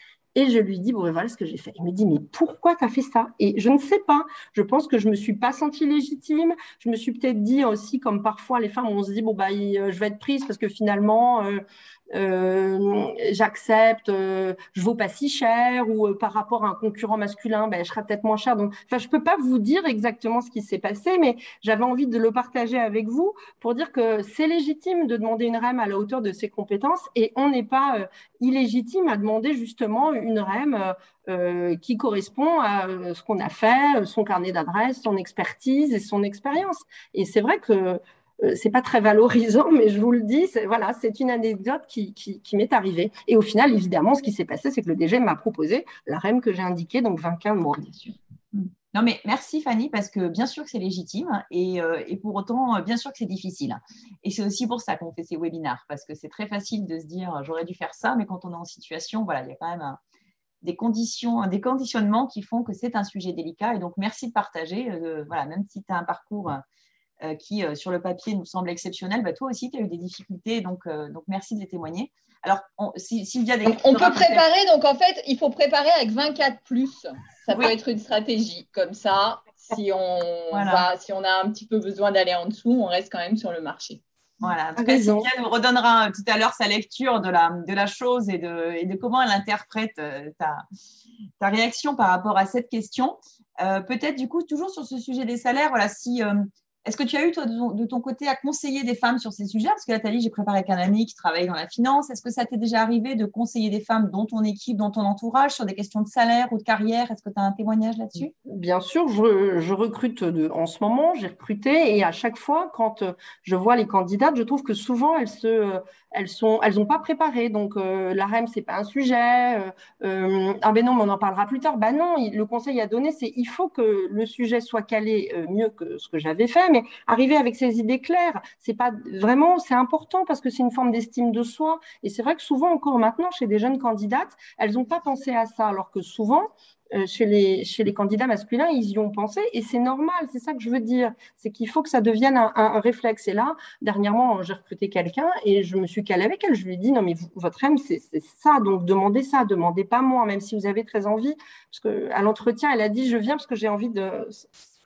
et je lui dis, bon, ben, voilà ce que j'ai fait. Il me dit, mais pourquoi tu as fait ça? Et je ne sais pas. Je pense que je me suis pas sentie légitime. Je me suis peut-être dit aussi, comme parfois les femmes, on se dit, bon, bah, je vais être prise parce que finalement, euh, euh, j'accepte, euh, je vaux pas si cher, ou euh, par rapport à un concurrent masculin, ben, je serai peut-être moins cher. Donc, enfin, je peux pas vous dire exactement ce qui s'est passé, mais j'avais envie de le partager avec vous pour dire que c'est légitime de demander une REM à la hauteur de ses compétences et on n'est pas illégitime à demander justement une REM qui correspond à ce qu'on a fait, son carnet d'adresse, son expertise et son expérience. Et c'est vrai que euh, c'est pas très valorisant, mais je vous le dis, voilà, c'est une anecdote qui, m'est arrivée. Et au final, évidemment, ce qui s'est passé, c'est que le DG m'a proposé la REM que j'ai indiquée, donc 25 mois. Bien sûr. Non, mais merci Fanny, parce que bien sûr que c'est légitime et, euh, pour autant, bien sûr que c'est difficile. Et c'est aussi pour ça qu'on fait ces webinars, parce que c'est très facile de se dire j'aurais dû faire ça, mais quand on est en situation, voilà, il y a quand même des conditions, des conditionnements qui font que c'est un sujet délicat. Et donc, merci de partager. Euh, voilà, même si tu as un parcours euh, qui, euh, sur le papier, nous semble exceptionnel, bah, toi aussi, tu as eu des difficultés, donc, euh, donc merci de les témoigner. Alors, on, Sylvia, des on peut préparer, donc en fait, il faut préparer avec 24 plus. Ça peut être une stratégie comme ça. Si on, si on a un petit peu besoin d'aller en dessous, on reste quand même sur le marché. Voilà, en tout cas, Sylvia nous redonnera tout à l'heure sa lecture de la, de la chose et de, et de comment elle interprète ta, ta réaction par rapport à cette question. Peut-être, du coup, toujours sur ce sujet des salaires, voilà, si, est-ce que tu as eu, toi, de ton, côté, à conseiller des femmes sur ces sujets? Parce que Nathalie, j'ai préparé avec un ami qui travaille dans la finance. Est-ce que ça t'est déjà arrivé de conseiller des femmes dans ton équipe, dans ton entourage, sur des questions de salaire ou de carrière? Est-ce que tu as un témoignage là-dessus? Bien sûr, je, recrute en ce moment, j'ai recruté et à chaque fois, quand euh, je vois les candidates, je trouve que souvent, elles se, elles sont, elles n'ont pas préparé. Donc euh, la REM, c'est pas un sujet. Euh, euh, ah ben non, mais on en parlera plus tard. Ben non, le conseil à donner, c'est il faut que le sujet soit calé mieux que ce que j'avais fait, mais arriver avec ses idées claires, c'est pas vraiment, c'est important parce que c'est une forme d'estime de soi. Et c'est vrai que souvent encore maintenant, chez des jeunes candidates, elles n'ont pas pensé à ça, alors que souvent, euh, chez, les, chez les candidats masculins, ils y ont pensé et c'est normal, c'est ça que je veux dire. C'est qu'il faut que ça devienne un, réflexe. Et là, dernièrement, j'ai recruté quelqu'un et je me suis calée avec elle. Je lui ai dit, non, mais votre aime, c'est ça, donc demandez ça, demandez pas moi, même si vous avez très envie. Parce qu'à l'entretien, elle a dit, je viens parce que j'ai envie de